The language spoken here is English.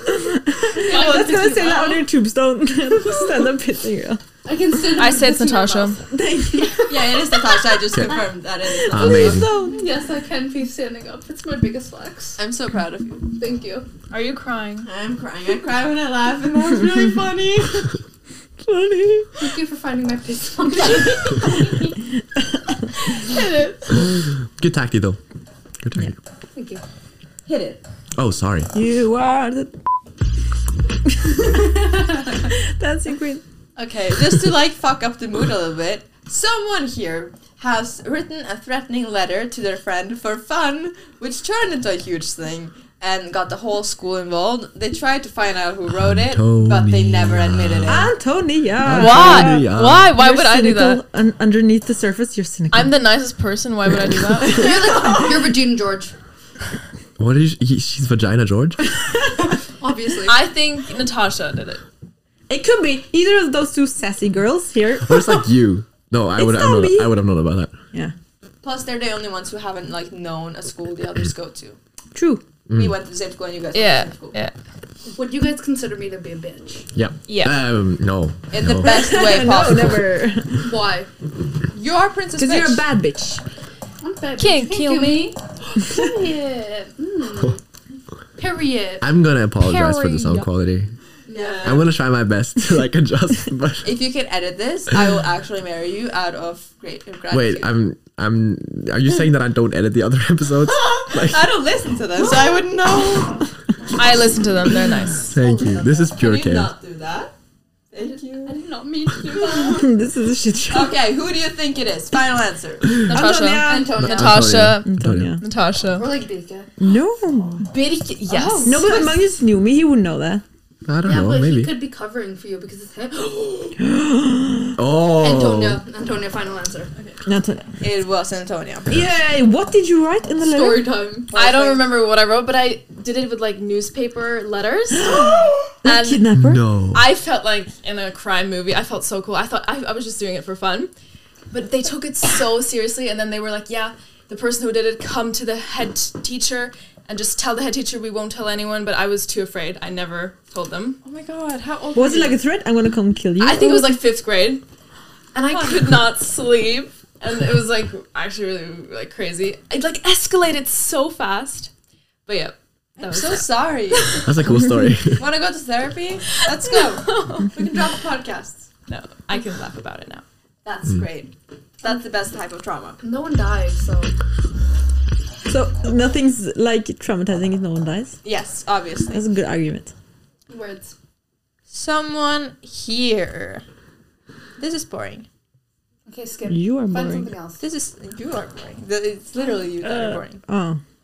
That's gonna say that on your tombstone. stand-up pissing girl. I can still. I say it's Natasha. Thank you. Yeah, it is Natasha. I just Okay. confirmed that it is. Amazing. Yes, I can be standing up. It's my biggest flex. I'm so proud of you. Thank you. Are you crying? I'm crying. I cry when I laugh, and that was really funny. Funny. Thank you for finding my place. Good tactic though. Good tactic. Thank you. Hit it. Oh, sorry. You are the. Dancing Queen. Okay, just to like fuck up the mood a little bit, someone here has written a threatening letter to their friend for fun, which turned into a huge thing and got the whole school involved. They tried to find out who wrote it, but they never admitted it. Antonia. Why? Yeah. Why? Why You're would I do that? cynical Un- underneath the surface, you're cynical. I'm the nicest person. Why would I do that? You're, like, you're Regina George, What is she? She's vagina George. obviously. I think Natasha did it. it could be either of those two sassy girls here. Or it's like you. No, I It's would. have not known, me. I would have known about that. yeah, Plus, they're the only ones who haven't like known a school the others go to. true. We went to the same school and you guys went Yeah. to the same school. Yeah. Would you guys consider me to be a bitch? Yeah. Yeah. Um, no. In no. the best way no, possible. never. Why? You're Princess Because Bitch. you're a bad bitch. I'm bad. Can't kill me. Period. Mm. Period. I'm gonna apologize for the Period. sound quality. Yeah. I'm gonna try my best to like adjust. But if you can edit this, I will actually marry you out of great gratitude. wait, I'm. I'm. Are you saying that I don't edit the other episodes? Like, I don't listen to them, so I wouldn't know. I listen to them. They're nice. thank you. This is pure Can you chaos. not do that? Thank you. I did not mean to do that. this is a shit show. Okay, who do you think it is? Final answer. Natasha. Antonia. Natasha. Antonia. Antonia. Natasha. Oh, Or like Bika. No. Birk. Yes. No, but if Magnus knew me, he would know that. I don't Yeah, know. but Maybe. he could be covering for you because it's him. oh. Antonia. Antonia, final answer. Antonia. It was Antonia. Yay! What did you write in the letter? Story time. I don't remember what I wrote, but I did it with like newspaper letters. Like And- kidnapper? No. I felt like in a crime movie. I felt so cool. I thought I, I was just doing it for fun, but they took it so seriously. And then they were like, "Yeah, the person who did it, come to the head teacher and just tell the head teacher we won't tell anyone." But I was too afraid. I never told them. Oh my god, how old Was it like a threat? I'm gonna come kill you. I think it was like fifth grade, and I could not sleep. And it was like actually really like crazy. It like escalated so fast. But yeah, that was so sorry. That's a cool story. Wanna go to therapy? Let's go. we can drop a podcast. no. I can laugh about it now. That's great. That's the best type of trauma. No one died, so. so nothing's like traumatizing if no one dies. Yes, obviously. That's a good argument. Words. Someone here. This is boring. Okay, skip. You are Find boring. something else. This is you are boring. Th- It's literally you Uh, that are boring. Oh.